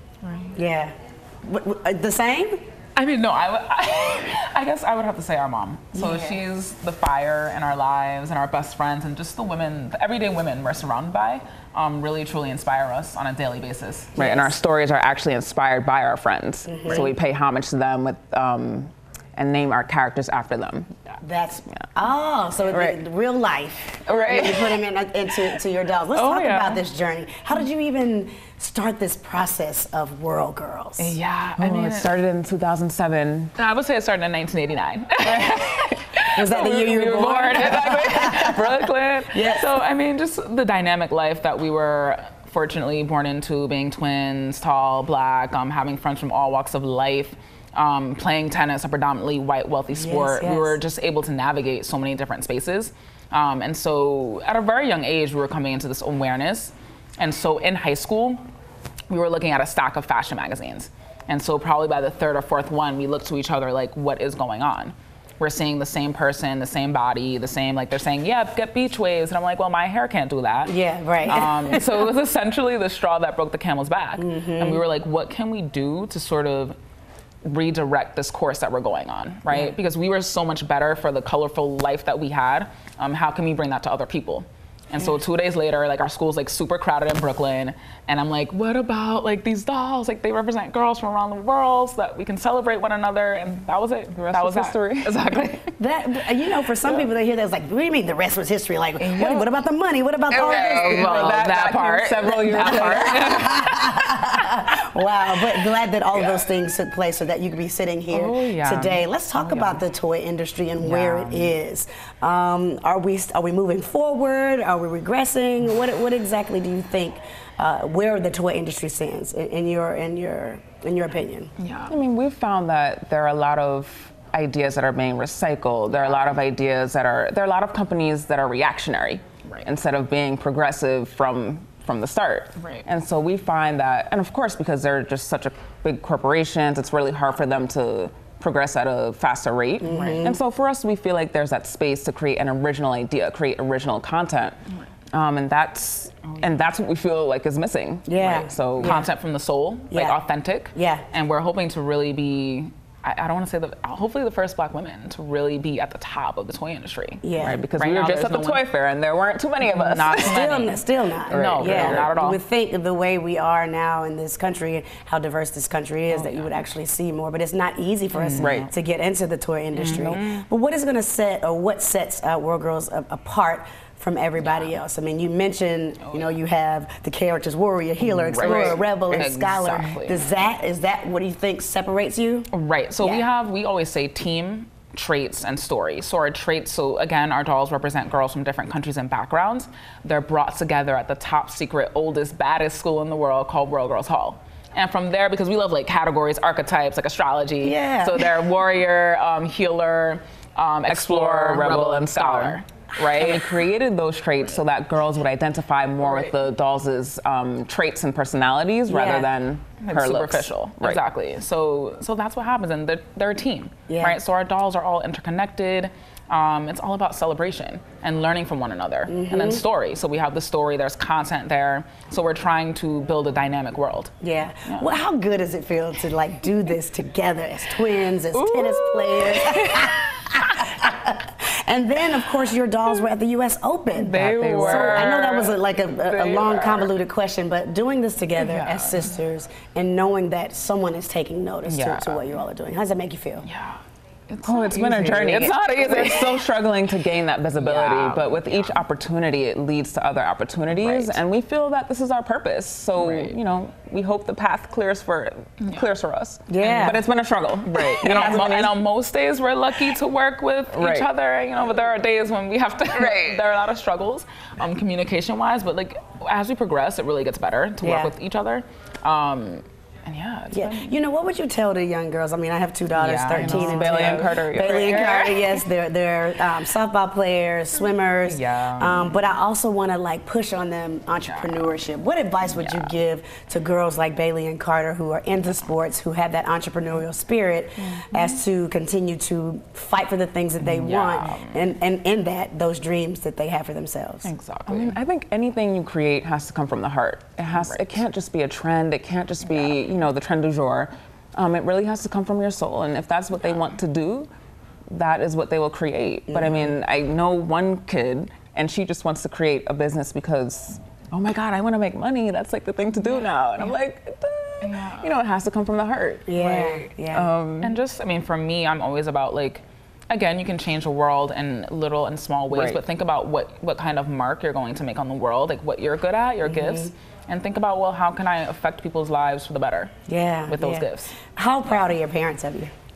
Right. Yeah. W- w- uh, the same? I mean, no, I, would- I, guess I would have to say our mom. So Yeah. she's the fire in our lives and our best friends, and just the women, the everyday women we're surrounded by, um, really truly inspire us on a daily basis. Right, and our stories are actually inspired by our friends, so we pay homage to them with um, and name our characters after them. That's oh, so Right. the, real life. Right. You put them in, into to your dolls. Let's Oh, talk yeah. about this journey. How did you even start this process of World Girls? Yeah, I Oh, mean, it started in 2007. I would say it started in 1989. Was that the year you we were born? exactly. Brooklyn. Yes. So I mean, just the dynamic life that we were fortunately born into, being twins, tall, black, um, having friends from all walks of life. Um, playing tennis, a predominantly white, wealthy sport, yes. we were just able to navigate so many different spaces. Um, and so, at a very young age, we were coming into this awareness. And so, in high school, we were looking at a stack of fashion magazines. And so probably by the third or fourth one, we looked to each other like, what is going on? We're seeing the same person, the same body, the same, like they're saying, yeah, get beach waves. And I'm like, well, my hair can't do that. Yeah, right. Um, so it was essentially the straw that broke the camel's back. And we were like, what can we do to sort of redirect this course that we're going on, right? Because we were so much better for the colorful life that we had. Um, how can we bring that to other people? And so two days later, like our school's like super crowded in Brooklyn, and I'm like, what about like these dolls? Like they represent girls from around the world, so that we can celebrate one another. And that was it. rest that was was that. history. Exactly. That you know, for some people they hear that it's like, what do you mean the rest was history? Like, what, what about the money? What about the all this? well, that- that, that part. several years that later. Wow, but glad that all of those things took place so that you could be sitting here Oh, yeah. today. Let's talk Oh, yeah. about the toy industry and where it is. Um, are we are we moving forward? Are we regressing? What what exactly do you think? Uh, where the toy industry stands in, in your in your in your opinion? yeah. I mean, we've found that there are a lot of ideas that are being recycled. There are a lot of ideas that are, there are a lot of companies that are reactionary Right. instead of being progressive from from the start. Right. And so we find that, and of course, because they're just such a big corporations, it's really hard for them to progress at a faster rate. Right, And so for us, we feel like there's that space to create an original idea, create original content. Um, and that's and that's what we feel like is missing. Yeah. Right? So content from the soul, like authentic. Yeah. And we're hoping to really be, I, I don't want to say the, hopefully the first black women to really be at the top of the toy industry. Yeah. Right, because Right we were now, just at there's the no toy one- fair and there weren't too many of us. Not too Still, many. still not. No, yeah, not at all. You would think the way we are now in this country, and how diverse this country is, that you would actually see more. But it's not easy for us Right. to get into the toy industry. But what is going to set, or what sets uh, World Girls apart? From everybody else. I mean, you mentioned, you know, you have the characters: warrior, healer, explorer, Right. rebel, and scholar. Exactly. Does that is that what do you think separates you? Right. So we have, we always say team, traits, and story. So our traits, so again, our dolls represent girls from different countries and backgrounds. They're brought together at the top secret, oldest, baddest school in the world called World Girls Hall. And from there, because we love like categories, archetypes, like astrology. Yeah. So they're warrior, um, healer, um, explorer, rebel, and scholar. Right? And we created those traits so that girls would identify more with the dolls' um, traits and personalities Yeah. rather than like her superficial. Right. Exactly. So so that's what happens, and they're, they're a team, Yeah. right? So our dolls are all interconnected. Um, it's all about celebration and learning from one another, and Mm-hmm. then story. So we have the story. There's content there. So we're trying to build a dynamic world. Yeah. Well, how good does it feel to like do this together as twins, as tennis players? and then, of course, your dolls were at the U.S. Open. They They were. So I know that was a, like a, a, a long, were. convoluted question, but doing this together Yeah. as sisters and knowing that someone is taking notice Yeah. to, to what you all are doing, how does that make you feel? Yeah. Oh, it's been a journey. It's not easy. We're still struggling to gain that visibility, Yeah, but with each opportunity, it leads to other opportunities, Right. and we feel that this is our purpose. So, Right. you know, we hope the path clears for clears for us. Yeah. But it's been a struggle. Right. You And, know, on, what I mean? and on most days, we're lucky to work with Right. each other, you know, but there are days when we have to, Right. there are a lot of struggles um, communication wise, but like as we progress, it really gets better to Yeah. work with each other. Um, and yeah, it's Yeah. been, You know, what would you tell the young girls? I mean, I have two daughters, Yeah, 13 know. and Bailey 10. and Carter. Bailey and Carter, yes, they're they're um, softball players, swimmers. Yeah. Um, but I also want to like push on them entrepreneurship. What advice would you give to girls like Bailey and Carter who are into sports, who have that entrepreneurial spirit, as to continue to fight for the things that they Yeah. want, and and in that those dreams that they have for themselves? Exactly. I mean, I think anything you create has to come from the heart. It has. It can't just be a trend. It can't just be, you know, the trend du jour. Um, it really has to come from your soul. And if that's what they want to do, that is what they will create. But I mean, I know one kid, and she just wants to create a business because, oh my God, I want to make money. That's like the thing to do now. And I'm like, "Duh." you know, it has to come from the heart. Yeah, yeah. Um, And just, I mean, for me, I'm always about like, again, you can change the world in little and small ways, Right. but think about what what kind of mark you're going to make on the world, like what you're good at, your gifts, and think about well, how can I affect people's lives for the better? yeah. with those yeah. gifts. How proud are your parents of you?